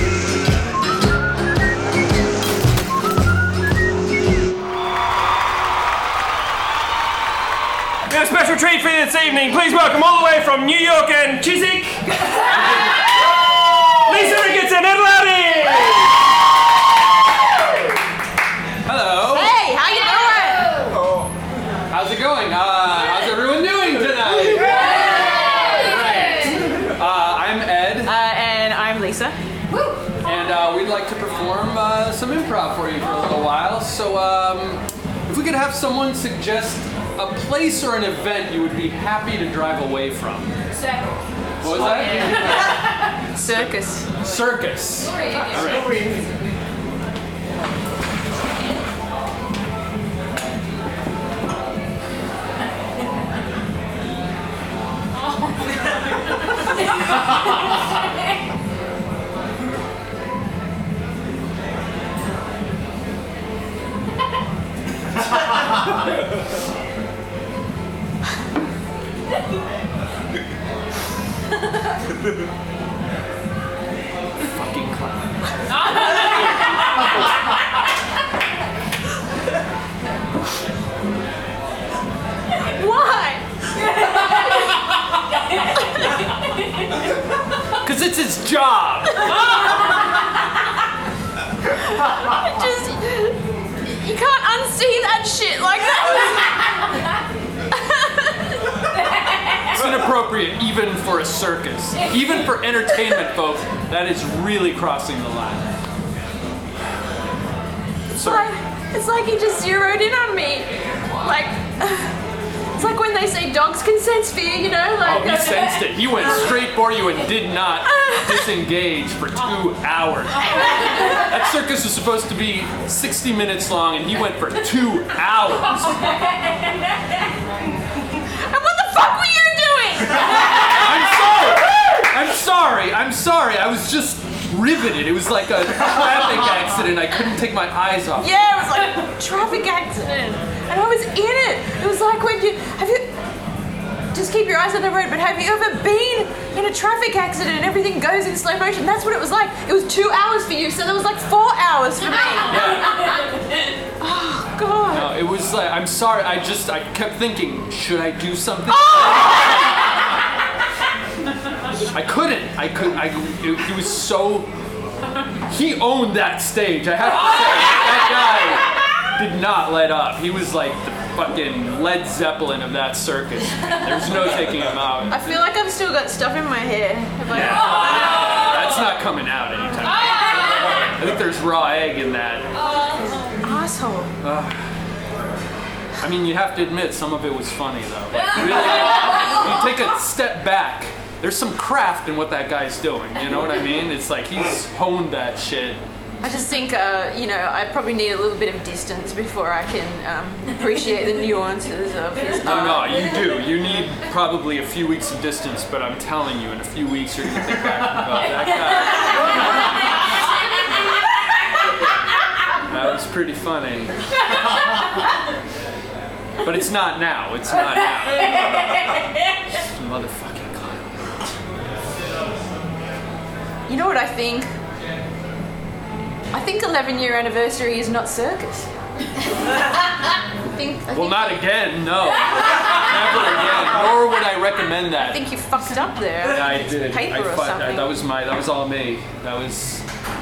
We have a special treat for you this evening. Please welcome all the way from New York and Chiswick, Lisa Ricketts and Ed Lowry. Hey, how you doing? How's it going? Uh, how's everyone doing tonight? Great. Uh, I'm Ed, Uh, and I'm Lisa. and uh, we'd like to perform uh, some improv for you for a little while. So, um, if we could have someone suggest a place or an event you would be happy to drive away from. What was that? Circus. Circus. All right. Fucking clown. Why? Cause it's his job. Just you can't unsee that shit like that. It's inappropriate even for a circus. Even for entertainment, folks, that is really crossing the line. It's like it's like he just zeroed in on me. Like it's like when they say dogs can sense fear, you know, Oh, like he sensed it. He went straight for you and did not disengage for two hours. That circus was supposed to be 60 minutes long, and he went for two hours. And what the fuck were you doing? I'm sorry. I'm sorry. I'm sorry. I was just riveted. It was like a traffic accident. I couldn't take my eyes off. Yeah, it was like traffic accident. And I was in it. It was like when you have you just keep your eyes on the road, but have you ever been in a traffic accident and everything goes in slow motion? That's what it was like. It was two hours for you, so there was like four hours for me. oh god. No, Uh, it was like I'm sorry. I just I kept thinking, should I do something? I couldn't. I could. I. It, he was so. He owned that stage. I have to say that guy did not let up. He was like the fucking Led Zeppelin of that circus. There's no taking him out. I feel like I've still got stuff in my hair. I'm Like, That's not coming out anytime. I think there's raw egg in that. Asshole. I mean, you have to admit some of it was funny though. Like, really, you take a step back. There's some craft in what that guy's doing. You know what I mean? It's like he's honed that shit. I just think, uh, you know, I probably need a little bit of distance before I can um, appreciate the nuances of his No, art. Oh, no, you do. You need probably a few weeks of distance, but I'm telling you, in a few weeks, you're gonna think back about that guy. That was pretty funny. But it's not now. It's not now. Motherfucking clown. You know what I think? I think 11 year anniversary is not circus. I think, I, Well, think, not again. No, never again. Nor would I recommend I that. think you fucked up there. I did. paper I or fucked- I- something. that was my. That was all me. That was.